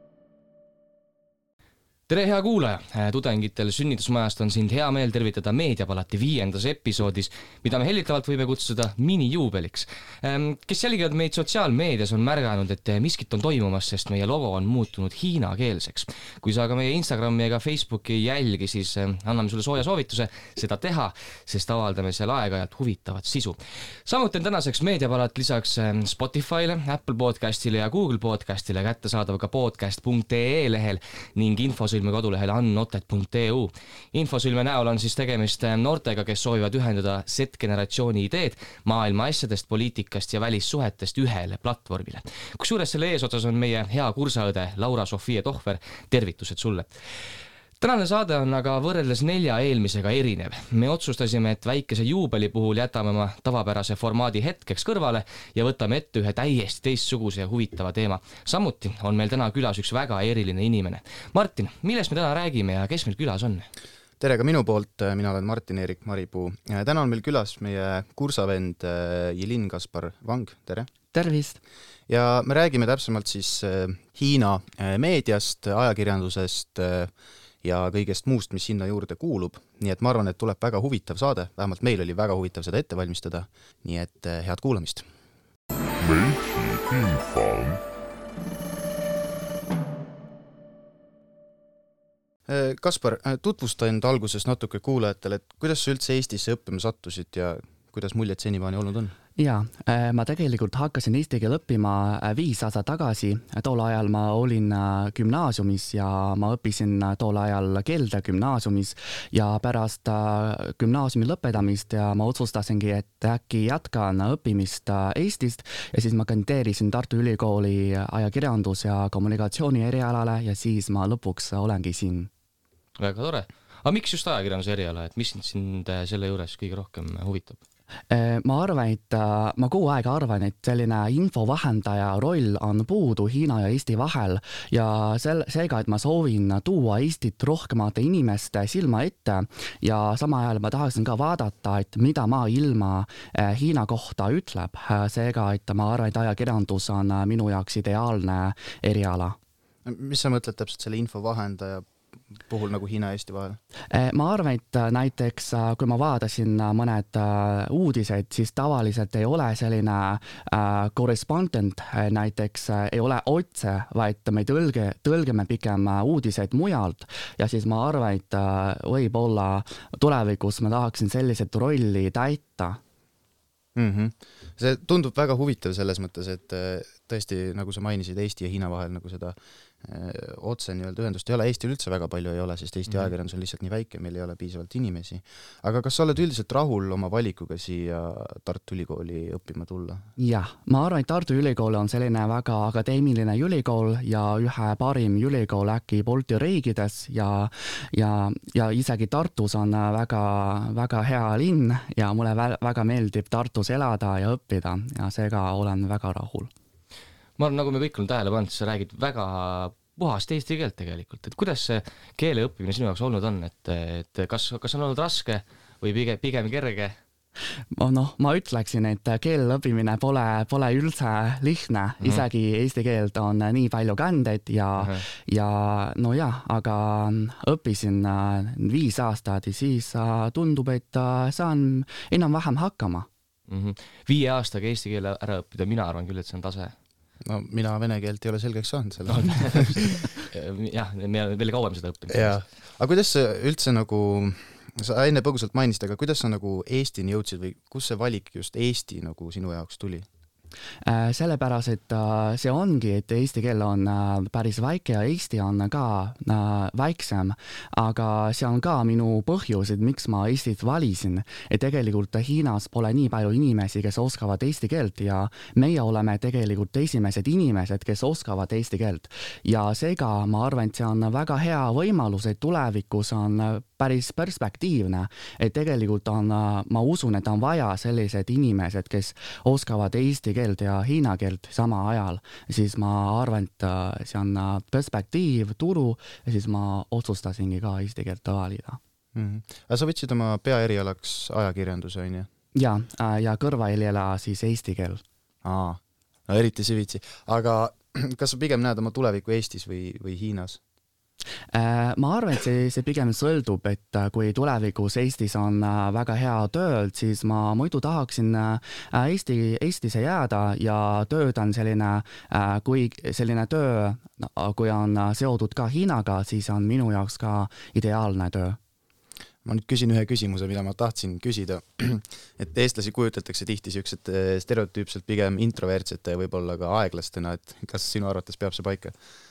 Tere, hea kuulaja! tudengitel sünnitusmajast on sind hea meel tervitada Meediapalati viiendas episoodis, mida me hellitavalt võime kutsuda minijuubeliks. kes jälgivad meid sotsiaalmeedias, on märganud, et miskit on toimumas, sest meie logo on muutunud hiinakeelseks. kui sa aga meie Instagrami ega Facebooki ei jälgi, siis anname sulle sooja soovituse seda teha, sest avaldame seal aeg-ajalt huvitavat sisu. samuti on tänaseks Meediapalat lisaks Spotify'le, Apple podcastile ja Google podcastile kättesaadav ka podcast.ee lehel ning infos Infosõlme kodulehel annotet.eu. infosõlme näol on siis tegemist äh, noortega, kes soovivad ühendada Z-generatsiooni ideed maailma asjadest, poliitikast ja välissuhetest ühele platvormile. kusjuures selle eesotsas on meie hea kursaõde Laura-Sofia Tohver, tervitused sulle tänane saade on aga võrreldes nelja eelmisega erinev. me otsustasime, et väikese juubeli puhul jätame oma tavapärase formaadi hetkeks kõrvale ja võtame ette ühe täiesti teistsuguse ja huvitava teema. samuti on meil täna külas üks väga eriline inimene. Martin, millest me täna räägime ja kes meil külas on? tere ka minu poolt, mina olen Martin-Eerik Maripuu. täna on meil külas meie kursavend äh, Jelin Kaspar Vang, tere! tervist! ja me räägime täpsemalt siis äh, Hiina äh, meediast, ajakirjandusest, ja kõigest muust, mis sinna juurde kuulub, nii et ma arvan, et tuleb väga huvitav saade, vähemalt meil oli väga huvitav seda ette valmistada, nii et eh, head kuulamist! Eh, Kaspar, eh, tutvusta end alguses natuke kuulajatele, et kuidas sa üldse Eestisse õppima sattusid ja kuidas muljed senimaani olnud on? Jaa, äh, ma tegelikult hakkasin eesti keelt õppima äh, viis aastat tagasi, tol ajal ma olin äh, gümnaasiumis ja ma õppisin tol ajal Kelde gümnaasiumis. Ja pärast gümnaasiumi lõpetamist ja ma otsustasingi, et äkki jätkan õppimist Eestist. Ja siis ma kandideerisin Tartu Ülikooli ajakirjandus- ja kommunikatsiooni erialale ja siis ma lõpuks olengi siin. väga tore, aga miks just ajakirjanduse eriala, et mis sind selle juures kõige rohkem huvitab? Äh, ma arvan, et äh, ma kogu aeg arvan, et selline infovahendaja roll on puudu Hiina ja Eesti vahel ja sel-, seega, et ma soovin tuua Eestit rohkemate inimeste silma ette ja samal ajal ma tahaksin ka vaadata, et mida maailma äh, Hiina kohta ütleb, seega, et ma arvan, et ajakirjandus on minu jaoks ideaalne eriala. Mis sa mõtled täpselt selle infovahendaja puhul nagu Hiina ja Eesti vahel? Eh, ma arvan, et äh, näiteks äh, kui ma vaatasin äh, mõned uudised, siis tavaliselt ei ole selline korrespondent näiteks ei ole otse, vaid me tõlge, tõlgime pigem uudiseid mujalt ja siis ma arvan, et võib-olla tulevikus ma tahaksin selliset rolli täita mm. -hmm. see tundub väga huvitav selles mõttes, et tõesti, nagu sa mainisid, Eesti ja Hiina vahel nagu seda Äh, otse nii-öelda ühendust ei ole, Eestil üldse väga palju ei ole, sest Eesti mm -hmm. ajakirjandus on lihtsalt nii väike, meil ei ole piisavalt inimesi. aga kas sa oled üldiselt rahul oma valikuga siia Tartu Ülikooli õppima tulla? jah, ma arvan, et Tartu Ülikool on selline väga akadeemiline ülikool ja ühe parim ülikool äkki Balti riikides ja ja, ja isegi Tartus on väga, väga hea linn ja mulle väga meeldib Tartus elada ja õppida ja seega olen väga rahul ma arvan, nagu me kõik oleme tähele pannud, sa räägid väga puhast eesti keelt tegelikult, et kuidas see keele õppimine sinu jaoks olnud on, et, et kas, kas on olnud raske või pigem, pigem kerge? noh, ma ütleksin, et keele õppimine pole, pole üldse lihtne mm, -hmm. isegi eesti keelt on nii palju kändeid ja mm, -hmm. ja nojah, aga õppisin äh, viis aastat ja siis äh, tundub, et äh, saan enam-vähem hakkama mm. -hmm. viie aastaga eesti keele ära õppida, mina arvan küll, et see on tase no mina vene keelt ei ole selgeks saanud selle jah, me oleme veel kauem seda õppinud. jaa, aga kuidas sa üldse nagu, sa enne põgusalt mainisid, aga kuidas sa nagu Eestini jõudsid või kus see valik just Eesti nagu sinu jaoks tuli? Äh, sellepärast, et äh, see ongi, et eesti keel on äh, päris väike ja Eesti on ka väiksem, aga see on ka minu põhjus, et miks ma Eestit valisin. et tegelikult Hiinas pole nii palju inimesi, kes oskavad eesti keelt ja meie oleme tegelikult esimesed inimesed, kes oskavad eesti keelt. ja seega ma arvan, et see on väga hea võimalus, et tulevikus on päris perspektiivne, et tegelikult on, ma usun, et on vaja sellised inimesed, kes oskavad eesti keelt ja hiina keelt samal ajal, siis ma arvan, et see on perspektiiv, turu ja siis ma otsustasingi ka eesti keelt valida mm. -hmm. aga sa võtsid oma peaerialaks ajakirjanduse, on ju? ja, ja kõrvaeriala siis eesti keel. aa, no eriti süvitsi, aga kas sa pigem näed oma tulevikku Eestis või, või Hiinas? Äh, ma arvan, et see, see pigem sõltub, et äh, kui tulevikus Eestis on äh, väga hea tööd, siis ma muidu tahaksin Eesti, Eestisse jääda ja töötan selline, kui selline töö, kui on seotud ka Hiinaga, siis on minu jaoks ka ideaalne töö ma nüüd küsin ühe küsimuse, mida ma tahtsin küsida. et eestlasi kujutatakse tihti siuksed stereotüüpselt pigem introvertsete ja võib-olla ka aeglastena, et kas sinu arvates peab see paika?